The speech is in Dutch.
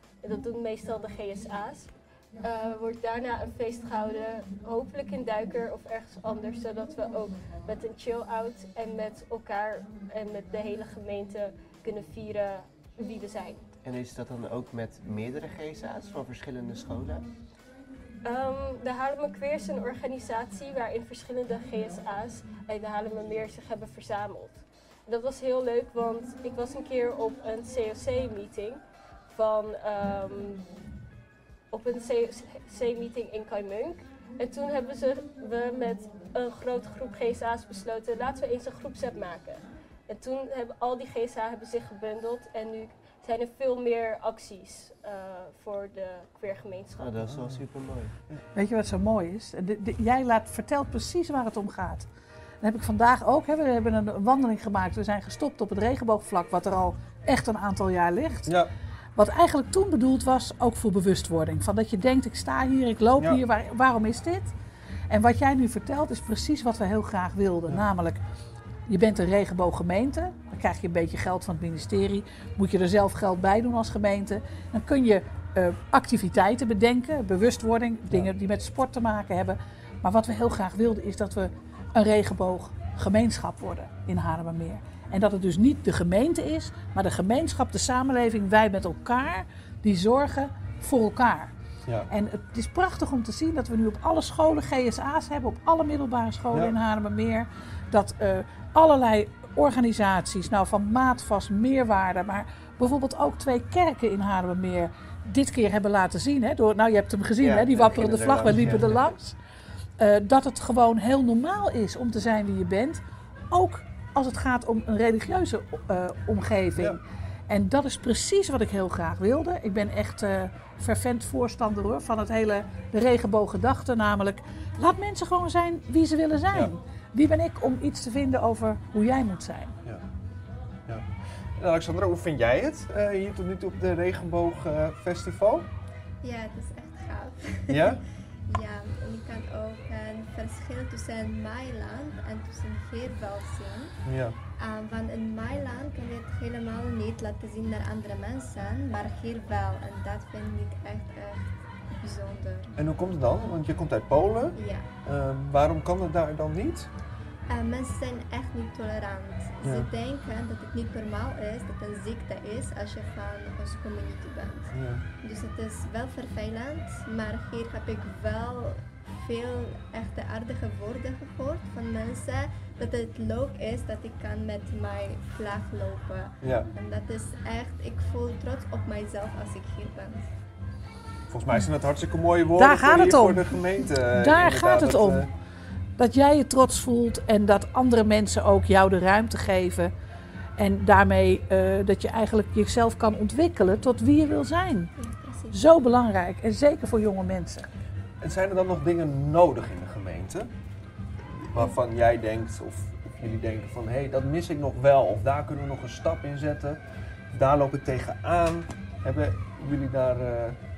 En dat doen meestal de GSA's. Eh, wordt daarna een feest gehouden, hopelijk in Duiker of ergens anders, zodat we ook met een chill-out en met elkaar en met de hele gemeente kunnen vieren wie we zijn. En is dat dan ook met meerdere GSA's van verschillende scholen? Ehm, de Haarlemmer Queer is een organisatie waarin verschillende GSA's uit de Haarlemmermeer zich hebben verzameld. Dat was heel leuk, want ik was een keer op een COC-meeting van ehm, op een COC-meeting in Kaimunk. En toen hebben ze, we met een grote groep GSA's besloten, laten we eens een groepsapp maken. En toen hebben al die GSA hebben zich gebundeld en nu zijn er veel meer acties eh, voor de queergemeenschap. Oh, dat is wel super mooi. Weet je wat zo mooi is? De- de- jij laat, vertelt precies waar het om gaat. Dat heb ik vandaag ook. Hè. We hebben een wandeling gemaakt. We zijn gestopt op het regenboogvlak, wat er al echt een aantal jaar ligt. Ja. Wat eigenlijk toen bedoeld was, ook voor bewustwording. Van dat je denkt, ik sta hier, ik loop Ja. hier, waar- waarom is dit? En wat jij nu vertelt is precies wat we heel graag wilden. Ja. Namelijk, je bent een regenbooggemeente. Dan krijg je een beetje geld van het ministerie. Moet je er zelf geld bij doen als gemeente. Dan kun je eh, activiteiten bedenken, bewustwording, dingen die met sport te maken hebben. Maar wat we heel graag wilden is dat we een regenbooggemeenschap worden in Haarlemmermeer. En dat het dus niet de gemeente is, maar de gemeenschap, de samenleving, wij met elkaar, die zorgen voor elkaar. Ja. En het is prachtig om te zien dat we nu op alle scholen GSA's hebben, op alle middelbare scholen Ja. in Haarlemmermeer. Dat eh, allerlei organisaties, nou van maatvast, meerwaarde, maar bijvoorbeeld ook twee kerken in Haarlemmermeer dit keer hebben laten zien. Hè, door, nou, je hebt hem gezien, Ja, hè, die wapperende er vlag, we liepen er langs. Eh, dat het gewoon heel normaal is om te zijn wie je bent. Ook als het gaat om een religieuze eh, omgeving. Ja. En dat is precies wat ik heel graag wilde. Ik ben echt eh fervent voorstander hoor, van het hele de regenbooggedachte. Namelijk, laat mensen gewoon zijn wie ze willen zijn. Ja. Wie ben ik om iets te vinden over hoe jij moet zijn? Ja. ja. En Alexandra, hoe vind jij het eh, hier tot nu toe op de Regenboogfestival? Ja, het is echt gaaf. ja? Ja, en je kan ook een verschil tussen Mailand en tussen hier wel zien. Ja. Uh, want in Mailand kan je het helemaal niet laten zien naar andere mensen, maar hier wel. En dat vind ik echt, echt bijzonder. En hoe komt het dan? Want je komt uit Polen. Ja. Ehm, waarom kan het daar dan niet? Uh, mensen zijn echt niet tolerant. Ja. Ze denken dat het niet normaal is, dat het een ziekte is als je van onze community bent. Ja. Dus het is wel vervelend, maar hier heb ik wel veel echte aardige woorden gehoord van mensen. Dat het leuk is dat ik kan met mijn vlag lopen. ja. En dat is echt, ik voel trots op mijzelf als ik hier ben. Volgens mij zijn dat hartstikke mooie woorden Daar gaat voor, het om. voor de gemeente. eh, Daar gaat het dat, om. eh, Dat jij je trots voelt en dat andere mensen ook jou de ruimte geven. En daarmee eh, dat je eigenlijk jezelf kan ontwikkelen tot wie je wil zijn. Ja. Zo belangrijk en zeker voor jonge mensen. En zijn er dan nog dingen nodig in de gemeente? Waarvan jij denkt, of, of jullie denken van, hé, hey, dat mis ik nog wel. Of daar kunnen we nog een stap in zetten. Daar loop ik tegenaan. Hebben jullie daar... eh,